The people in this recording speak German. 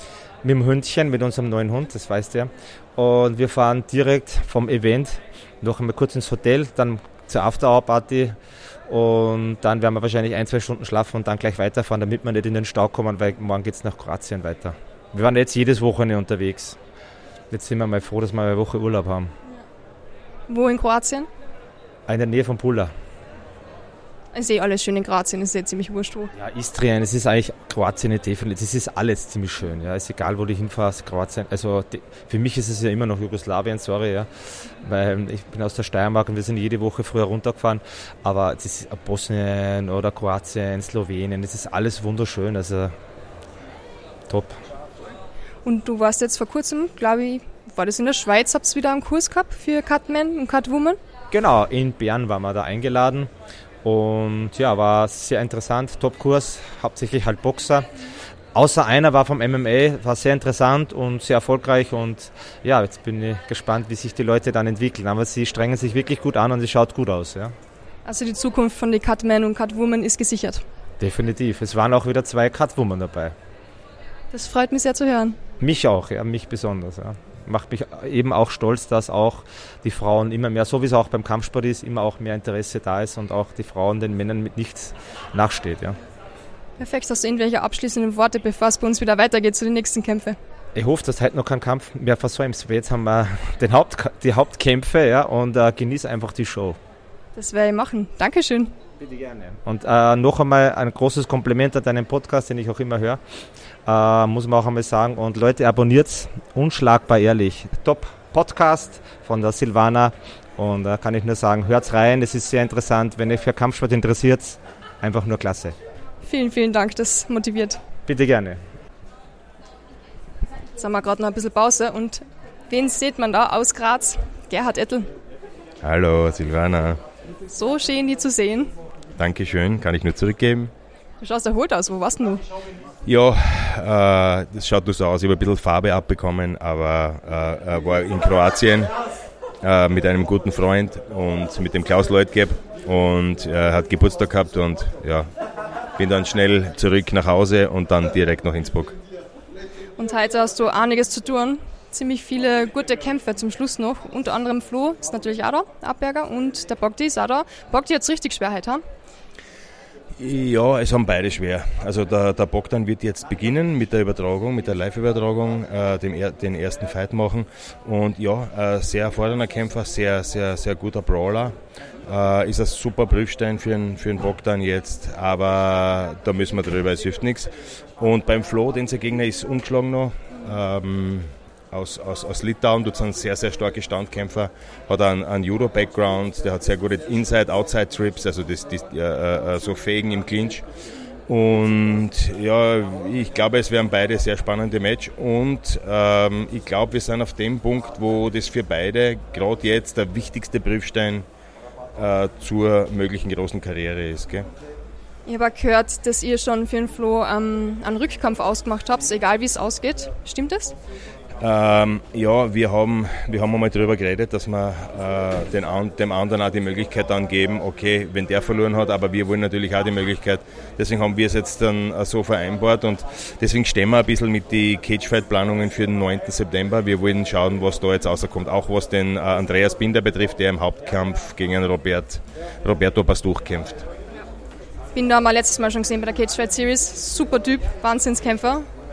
mit dem Hündchen, mit unserem neuen Hund, das weißt du ja. Und wir fahren direkt vom Event noch einmal kurz ins Hotel, dann zur After-Hour-Party und dann werden wir wahrscheinlich ein, zwei Stunden schlafen und dann gleich weiterfahren, damit wir nicht in den Stau kommen, weil morgen geht es nach Kroatien weiter. Wir waren jetzt jedes Wochenende unterwegs. Jetzt sind wir mal froh, dass wir eine Woche Urlaub haben. Wo in Kroatien? In der Nähe von Pula. Ich sehe alles schön in Kroatien, ist ja ziemlich wurscht wo. Ja, Istrien, es ist eigentlich Kroatien definitiv. Es ist alles ziemlich schön. Ja, ist egal, wo du hinfährst, Kroatien. Also die, für mich ist es ja immer noch Jugoslawien, sorry, ja. Weil ich bin aus der Steiermark und wir sind jede Woche früher runtergefahren. Aber es ist Bosnien oder Kroatien, Slowenien, es ist alles wunderschön. Also top. Und du warst jetzt vor kurzem, glaube ich, war das in der Schweiz, habt ihr wieder einen Kurs gehabt für Cutman und Cutwoman? Genau, in Bern waren wir da eingeladen und ja, war sehr interessant, Top-Kurs, hauptsächlich halt Boxer. Außer einer war vom MMA, war sehr interessant und sehr erfolgreich und ja, jetzt bin ich gespannt, wie sich die Leute dann entwickeln. Aber sie strengen sich wirklich gut an und es schaut gut aus. Ja. Also die Zukunft von den Cutmen und Cutwomen ist gesichert. Definitiv. Es waren auch wieder zwei Cutwomen dabei. Das freut mich sehr zu hören. Mich auch, ja, mich besonders. Ja macht mich eben auch stolz, dass auch die Frauen immer mehr, so wie es auch beim Kampfsport ist, immer auch mehr Interesse da ist und auch die Frauen den Männern mit nichts nachsteht. Ja. Perfekt. Hast du irgendwelche abschließenden Worte, bevor es bei uns wieder weitergeht zu den nächsten Kämpfen? Ich hoffe, dass heute noch kein Kampf mehr versäumt. Jetzt haben wir den Haupt, die Hauptkämpfe ja, und äh, genieße einfach die Show. Das werde ich machen. Dankeschön. Bitte gerne. Und äh, noch einmal ein großes Kompliment an deinen Podcast, den ich auch immer höre. Äh, muss man auch einmal sagen. Und Leute, abonniert's. Unschlagbar ehrlich. Top Podcast von der Silvana. Und da äh, kann ich nur sagen, hört's rein. Es ist sehr interessant. Wenn ihr für Kampfsport interessiert, einfach nur klasse. Vielen, vielen Dank. Das motiviert. Bitte gerne. Jetzt haben wir gerade noch ein bisschen Pause. Und wen sieht man da aus Graz? Gerhard Ettel. Hallo, Silvana. So schön, die zu sehen. Dankeschön, kann ich nur zurückgeben. Du schaust erholt aus, wo warst du? Ja, äh, das schaut nur so aus. Ich habe ein bisschen Farbe abbekommen, aber äh, war in Kroatien äh, mit einem guten Freund und mit dem Klaus Leutgeb und er hat Geburtstag gehabt und ja, bin dann schnell zurück nach Hause und dann direkt nach Innsbruck. Und heute hast du einiges zu tun. Ziemlich viele gute Kämpfe zum Schluss noch. Unter anderem Flo ist natürlich auch da, Abberger, und der Bogdi ist auch da. Bogdi hat es richtig schwer heute, ha? Ja, es haben beide schwer. Also der, der Bogdan wird jetzt beginnen mit der Übertragung, mit der Live-Übertragung, äh, dem, den ersten Fight machen. Und ja, äh, sehr erfordernder Kämpfer, sehr, sehr, sehr guter Brawler. Äh, ist ein super Prüfstein für den, für Bogdan jetzt, aber da müssen wir drüber, es hilft nichts. Und beim Flo, den sein Gegner ist ungeschlagen noch. Ähm, aus, aus, aus Litauen, dort sind sehr, sehr starke Standkämpfer, hat einen, einen Judo-Background, der hat sehr gute Inside-Outside-Trips, also das, das, äh, äh, so Fägen im Clinch. Und ja, ich glaube, es werden beide sehr spannende Match und ähm, ich glaube, wir sind auf dem Punkt, wo das für beide gerade jetzt der wichtigste Prüfstein äh, zur möglichen großen Karriere ist. Gell? Ich habe gehört, dass ihr schon für den Flo ähm, einen Rückkampf ausgemacht habt, egal wie es ausgeht. Stimmt das? Ähm, ja, wir haben, wir haben einmal darüber geredet, dass wir äh, den, dem anderen auch die Möglichkeit dann geben, okay, wenn der verloren hat, aber wir wollen natürlich auch die Möglichkeit. Deswegen haben wir es jetzt dann äh, so vereinbart und deswegen stehen wir ein bisschen mit den Cagefight-Planungen für den 9. September. Wir wollen schauen, was da jetzt rauskommt, auch was den äh, Andreas Binder betrifft, der im Hauptkampf gegen Robert, Roberto Pastuch kämpft. Binder haben wir letztes Mal schon gesehen bei der Cagefight Series. Super Typ, Wahnsinnskämpfer.